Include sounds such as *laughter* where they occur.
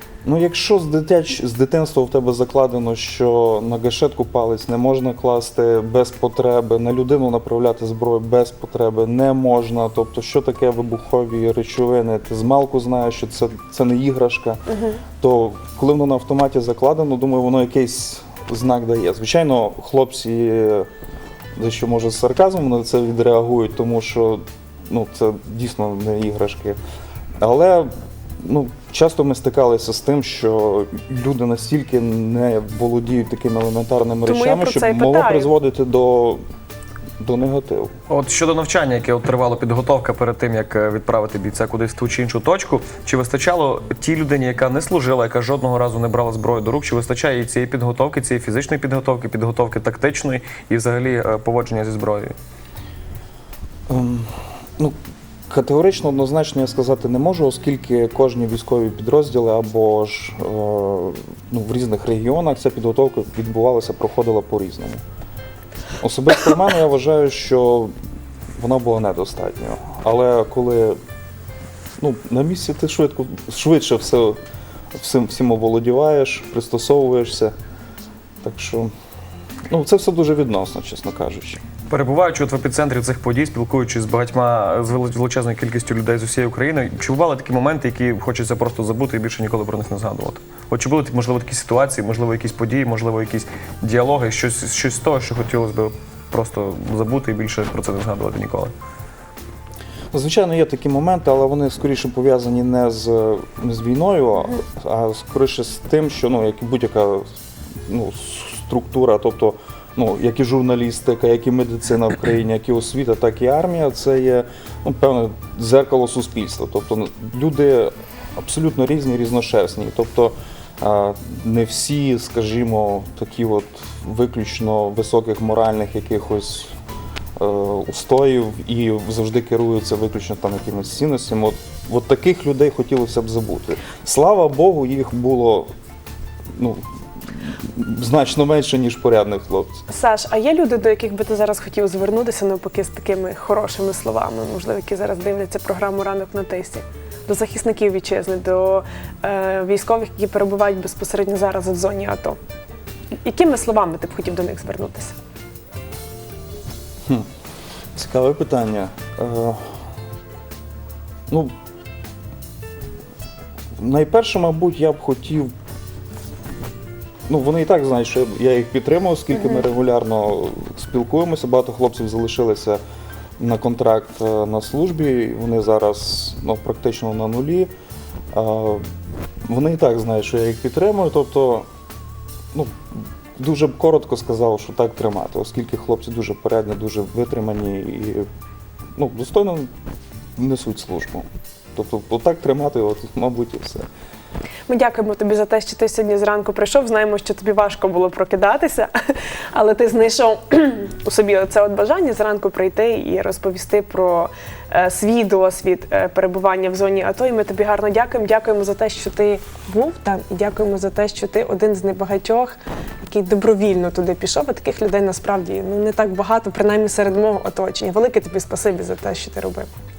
Ну, якщо з, дитяч... з дитинства в тебе закладено, що на гашетку палець не можна класти без потреби, на людину направляти зброю без потреби не можна. Тобто, що таке вибухові речовини, ти з малку знаєш, що це, це не іграшка. То коли воно на автоматі закладено, думаю, воно якийсь знак дає. Звичайно, хлопці дещо може з сарказмом на це відреагують, тому що ну, це дійсно не іграшки. Але ну, часто ми стикалися з тим, що люди настільки не володіють такими елементарними Тому я речами, про щоб це могло питаю. призводити до, до негативу. От щодо навчання, яке от тривало підготовка перед тим, як е, відправити бійця кудись в ту чи іншу точку, чи вистачало тій людині, яка не служила, яка жодного разу не брала зброю до рук, чи вистачає їй цієї підготовки, цієї фізичної підготовки, підготовки тактичної і взагалі е, поводження зі зброєю? Ем, ну, категорично однозначно я сказати не можу, оскільки кожні військові підрозділи або ж е, ну, в різних регіонах ця підготовка відбувалася, проходила по-різному. Особисто в мене я вважаю, що вона була недостатньо. Але коли ну, на місці ти швидко, швидше все, всім, всім оволодіваєш, пристосовуєшся. Так що ну, це все дуже відносно, чесно кажучи. Перебуваючи от в епіцентрі цих подій, спілкуючись з багатьма з величезною кількістю людей з усієї України, чи бували такі моменти, які хочеться просто забути і більше ніколи про них не згадувати? От чи були можливо такі ситуації, можливо, якісь події, можливо, якісь діалоги, щось, щось з того, що хотілося б просто забути і більше про це не згадувати ніколи? Ну, Звичайно, є такі моменти, але вони скоріше пов'язані не з, не з війною, а скоріше з тим, що ну, як будь-яка ну, структура, тобто ну, як і журналістика, як і медицина в країні, як і освіта, так і армія, це є ну, певне дзеркало суспільства. Тобто ну, люди абсолютно різні, різношерстні. Тобто не всі, скажімо, такі от виключно високих моральних якихось е, устоїв і завжди керуються виключно там якимись цінностями. От, от таких людей хотілося б забути. Слава Богу, їх було ну, значно менше, ніж порядних хлопців. Саш, а є люди, до яких би ти зараз хотів звернутися навпаки з такими хорошими словами, можливо, які зараз дивляться програму Ранок на тисі? До захисників вітчизни, до е, військових, які перебувають безпосередньо зараз в зоні АТО. Якими словами ти б хотів до них звернутися? Цікаве питання. Е, ну, найперше, мабуть, я б хотів. Ну, вони і так знають, що я їх підтримую, оскільки ми регулярно спілкуємося. Багато хлопців залишилися на контракт е, на службі. Вони зараз ну, практично на нулі. Е, Вони і так знають, що я їх підтримую. Тобто, ну, дуже б коротко сказав, що так тримати, оскільки хлопці дуже порядні, дуже витримані і ну, достойно несуть службу. Тобто, отак тримати, от, мабуть, і все. Ми дякуємо тобі за те, що ти сьогодні зранку прийшов. Знаємо, що тобі важко було прокидатися, *laughs* але ти знайшов *clears throat* у собі це от бажання зранку прийти і розповісти про е, свій досвід е, перебування в зоні АТО. І ми тобі гарно дякуємо. Дякуємо за те, що ти був там, і дякуємо за те, що ти один з небагатьох, який добровільно туди пішов. А таких людей насправді ну не так багато, принаймні серед мого оточення. Велике тобі спасибі за те, що ти робив.